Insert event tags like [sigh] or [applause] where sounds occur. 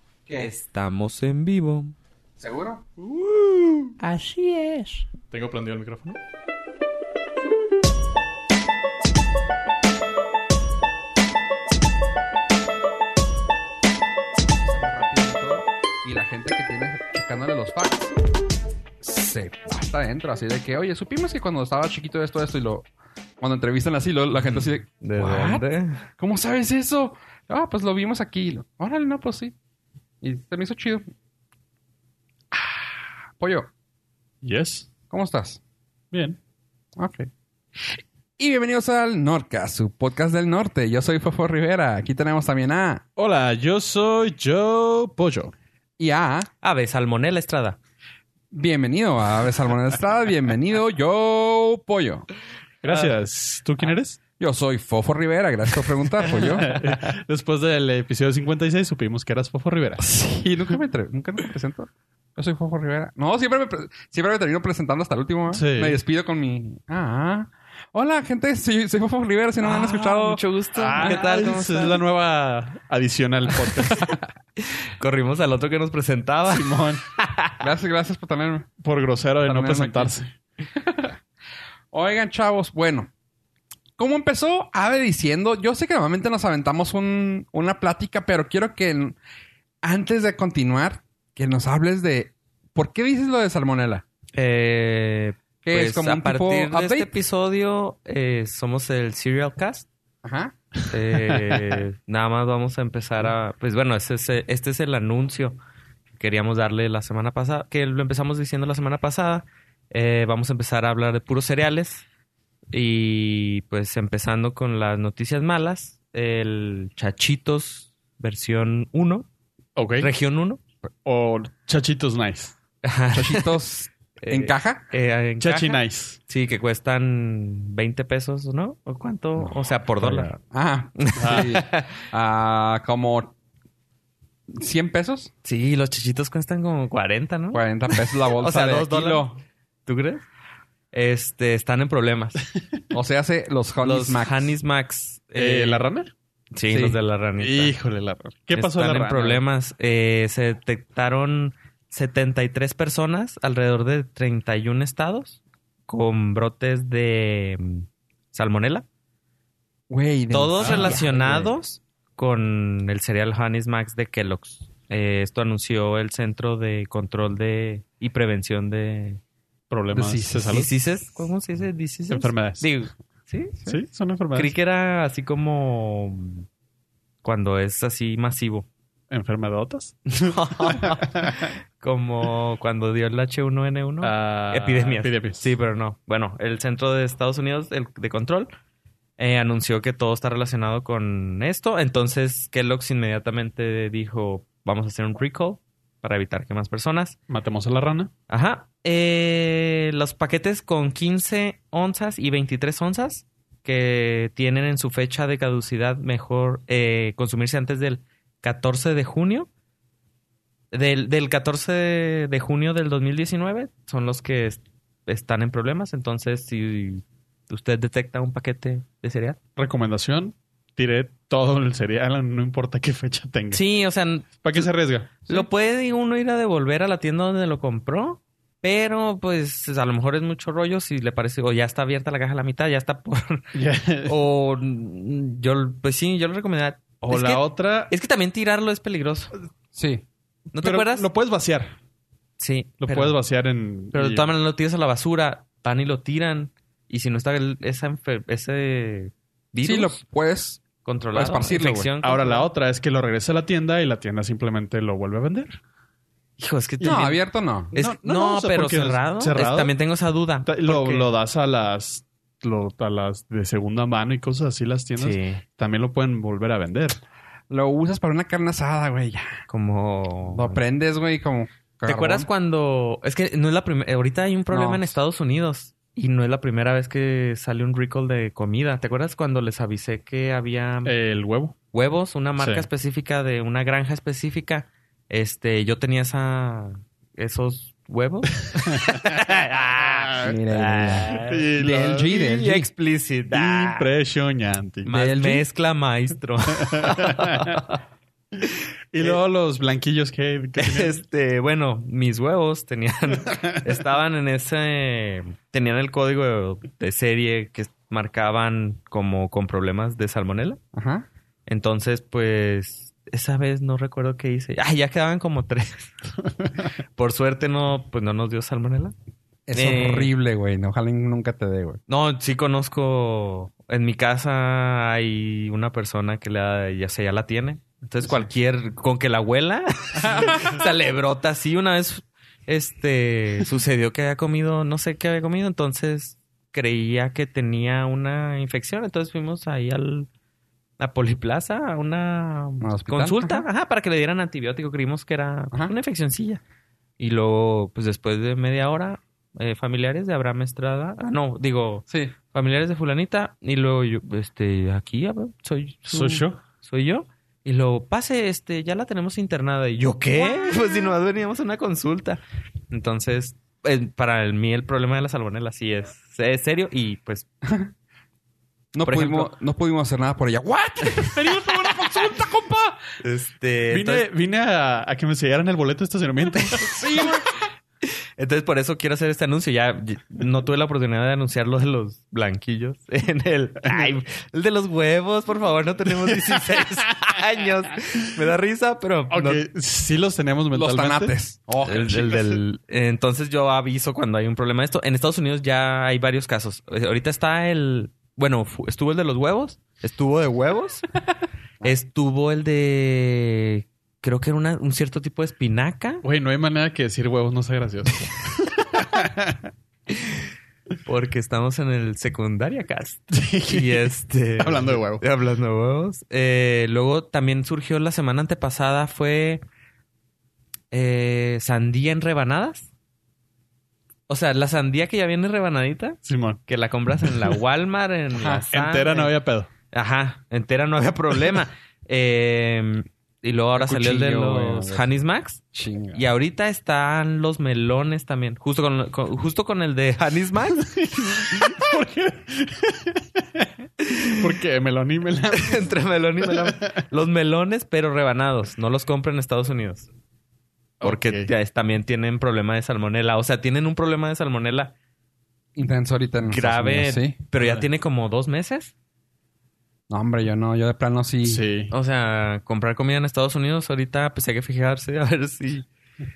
¿Qué? Estamos en vivo. ¿Seguro? Así es. Tengo prendido el micrófono. Se va rápido y todo. Y la gente que tiene checándole los facts se va hasta adentro, así de que, oye, supimos que cuando estaba chiquito esto, esto y lo. Cuando entrevistan así, lo- la gente así de, ¿De "¿What? dónde? ¿Cómo sabes eso? Ah, pues lo vimos aquí. Y lo- Órale, no, pues sí. Y se me hizo chido. Ah, Pollo, Yes. ¿cómo estás? Bien. Ok. Y bienvenidos al Nordcast, su podcast del norte. Yo soy Fofo Rivera. Aquí tenemos también a. Hola, yo soy Joe Pollo. Y a. Ave Salmonella Estrada. Bienvenido a Ave Salmonella Estrada, bienvenido yo, Pollo. Gracias. ¿Tú quién eres? Yo soy Fofo Rivera, gracias por preguntar, Pollo. [laughs] Después del episodio 56 supimos que eras Fofo Rivera. Y nunca me, entre- nunca me presento. Yo soy Fofo Rivera. No, siempre me, pre- siempre me termino presentando hasta el último. ¿eh? Sí. Me despido con mi... Ah. Hola, gente, soy, soy Fofo Rivera, si Ah, no me han escuchado... Mucho gusto. Ah, ¿Qué tal? ¿Cómo Es estás? la nueva adición al podcast, Corrimos al otro que nos presentaba. Simón. Gracias, gracias por tenerme. Por grosero de no También aquí. presentarse. Oigan, chavos, bueno. ¿Cómo empezó Ave diciendo? Yo sé que normalmente nos aventamos un- una plática, pero quiero que n- antes de continuar, que nos hables de... ¿Por qué dices lo de salmonela? Eh, Que pues, es como a un tipo partir de update. este episodio eh, somos el Serial Cast. Ajá. Eh, [laughs] nada más vamos a empezar a... Pues bueno, ese es el- este es el anuncio que queríamos darle la semana pasada, que lo empezamos diciendo la semana pasada. Eh, vamos a empezar a hablar de puros cereales y pues empezando con las noticias malas, el Chachitos versión 1, Ok. región 1. O Chachitos Nice. Chachitos [laughs] en Eh, caja. eh, en Chachi caja. Nice. Sí, que cuestan 20 pesos, ¿no? ¿O cuánto? o sea, por dólar. Ajá. [laughs] Sí. Ah, como 100 pesos. Sí, los chichitos cuestan como 40, ¿no? 40 pesos la [laughs] bolsa O sea, de dos kilo. dólares. ¿Tú crees? Este, están en problemas. O sea, hace los Honey los Smacks. Hanis Max. eh, Eh, ¿La rana? sí, sí. los de la ranita. Híjole, la rana. ¿Qué pasó de Están la en rana? problemas. Eh, se detectaron 73 personas alrededor de 31 estados con brotes de mm, salmonela. Güey, Todos demasiado, relacionados con el cereal Honey's Max de Kellogg's. Eh, esto anunció el Centro de Control de y Prevención de Problemas Diseases. de salud. Diseases. ¿Cómo se dice? Diseases. Enfermedades. Digo, ¿sí? Sí, son Creí enfermedades. que era así como mm, cuando es así [laughs] masivo. ¿Enfermedotas? como cuando dio el H1N1. Ah, Epidemias. Epidemias. Sí, pero no. Bueno, el centro de Estados Unidos el de control eh, anunció que todo está relacionado con esto. Entonces, Kellogg's inmediatamente dijo, vamos a hacer un recall para evitar que más personas. Matemos a la rana. Ajá. Eh, los paquetes con 15 onzas y 23 onzas que tienen en su fecha de caducidad mejor eh, consumirse antes del 14 de junio. Del, del 14 de de junio del 2019 son los que est- están en problemas. Entonces, si usted detecta un paquete de cereal. recomendación, tiré todo el cereal, [laughs] no importa qué fecha tenga. Sí, o sea, n- ¿Para qué se arriesga? Lo puede uno ir a devolver a la tienda donde lo compró, pero pues a lo mejor es mucho rollo si le parece, o ya está abierta la caja a la mitad, ya está [laughs] por... Ya. o mm, yo, pues sí, yo le recomendaría... O es, la que, otra. es que también tirarlo es peligroso. Sí. ¿No te pero acuerdas? Lo puedes vaciar. sí. Lo pero, puedes vaciar en. Pero de y- todas maneras lo tiras a la basura, van y lo tiran, y si no está el- esa enfer- ese virus Sí, lo puedes... controlado, esparcirlo, güey. infección Ahora la controlada. otra es que lo regresa a la tienda y la tienda simplemente lo vuelve a vender. Hijo, es que No, también- abierto no. es- No, no, no, o sea, pero porque es cerrado. es- cerrado. también tengo esa duda. Ta- Lo, porque- lo das a las. lo- a las de segunda mano y cosas así, las tiendas Sí, también lo pueden volver a vender. Lo usas para una carne asada, güey, ya. como... Lo prendes, güey, como... ¿Te acuerdas cuando.? Es que no es la primera. Ahorita hay un problema No. en Estados Unidos y no es la primera vez que sale un recall de comida. ¿Te acuerdas cuando les avisé que había El huevo. huevos, una marca Eh, sí. específica de una granja específica? Este, yo tenía esa. esos huevos. Ah, Mira, mira. Ah, Y Del la- G, del G. Explícita. Impresionante. Más mezcla maestro. Y luego los blanquillos que, [laughs] que tenían- Este, bueno, mis huevos tenían, estaban en ese, tenían el código de serie que marcaban como con problemas de salmonela. Ajá. Entonces, pues, esa vez no recuerdo qué hice. Ah, ya quedaban como tres. Por suerte no, pues no nos dio salmonela. Es Eh. horrible, güey. No, Ojalá nunca te dé, güey. No, sí conozco. En mi casa hay una persona que la, ya sé, ya la tiene. Entonces cualquier, con que la abuela, [laughs] se le brota así. Una vez, este, sucedió que había comido, no sé qué había comido, entonces creía que tenía una infección. Entonces fuimos ahí al, a Poliplaza, a una hospital? consulta, Ajá. ajá. para que le dieran antibiótico. Creímos que era pues, Ajá. una infeccioncilla. Y luego, pues después de media hora, eh, familiares de Abraham Estrada, ah, no, digo, Sí. familiares de fulanita y luego yo, este, aquí a ver, soy su- ¿Soy yo? soy yo y luego pase, este, ya la tenemos internada y yo qué, pues si nomás veníamos a una consulta, entonces eh, para el- mí el problema de la salmonela sí es, es serio y pues No Por pudimos, ejemplo- no pudimos hacer nada por ella. [laughs] ¿What? Venimos a una consulta, compa. este Vine, entonces, vine a, a que me sellaran el boleto de [laughs] estacionamiento. Sí, güey. entonces por eso quiero hacer este anuncio ya y- no tuve la oportunidad de anunciar lo de los blanquillos [laughs] en el ay, el de los huevos por favor no tenemos 16 años me da risa pero no- Aunque sí los tenemos Los mentalmente. tanates. Oh, El- el del- entonces yo aviso cuando hay un problema de esto. En Estados Unidos ya hay varios casos. Eh, Ahorita está el... Bueno, fu- estuvo el de los huevos. Estuvo de huevos. [laughs] estuvo el de... Creo que era una- un cierto tipo de espinaca. Güey, no hay manera que decir huevos no sea [laughs] gracioso. Porque estamos en el secundaria cast. Sí. [laughs] Y este... Hablando de huevos. Hablando de huevos. Eh, luego también surgió la semana antepasada fue eh, sandía en rebanadas. O sea, la sandía que ya viene rebanadita, Simón. que la compras en [laughs] la Walmart, en la Sam, Entera en- no había pedo. Ajá, entera no había [laughs] problema. Eh, y luego ahora salió el de Cuchillo, güey, a los ver. Hanis Max. Chinga. Y ahorita están los melones también. Justo con, con- justo con el de Hanis Max. ¿Por qué? Porque melón y melón. [laughs] Entre melón y melón. [laughs] Los melones, pero rebanados. No los compran en Estados Unidos. Porque Ok. ya es- también tienen problema de salmonela. O sea, tienen un problema de salmonela Intenso ahorita en Estados grave. Unidos, sí. Ah. Pero ya Órale. tiene como dos meses. No, hombre, yo no. Yo de plano sí. Sí. O sea, comprar comida en Estados Unidos ahorita pues hay que fijarse [laughs] a ver si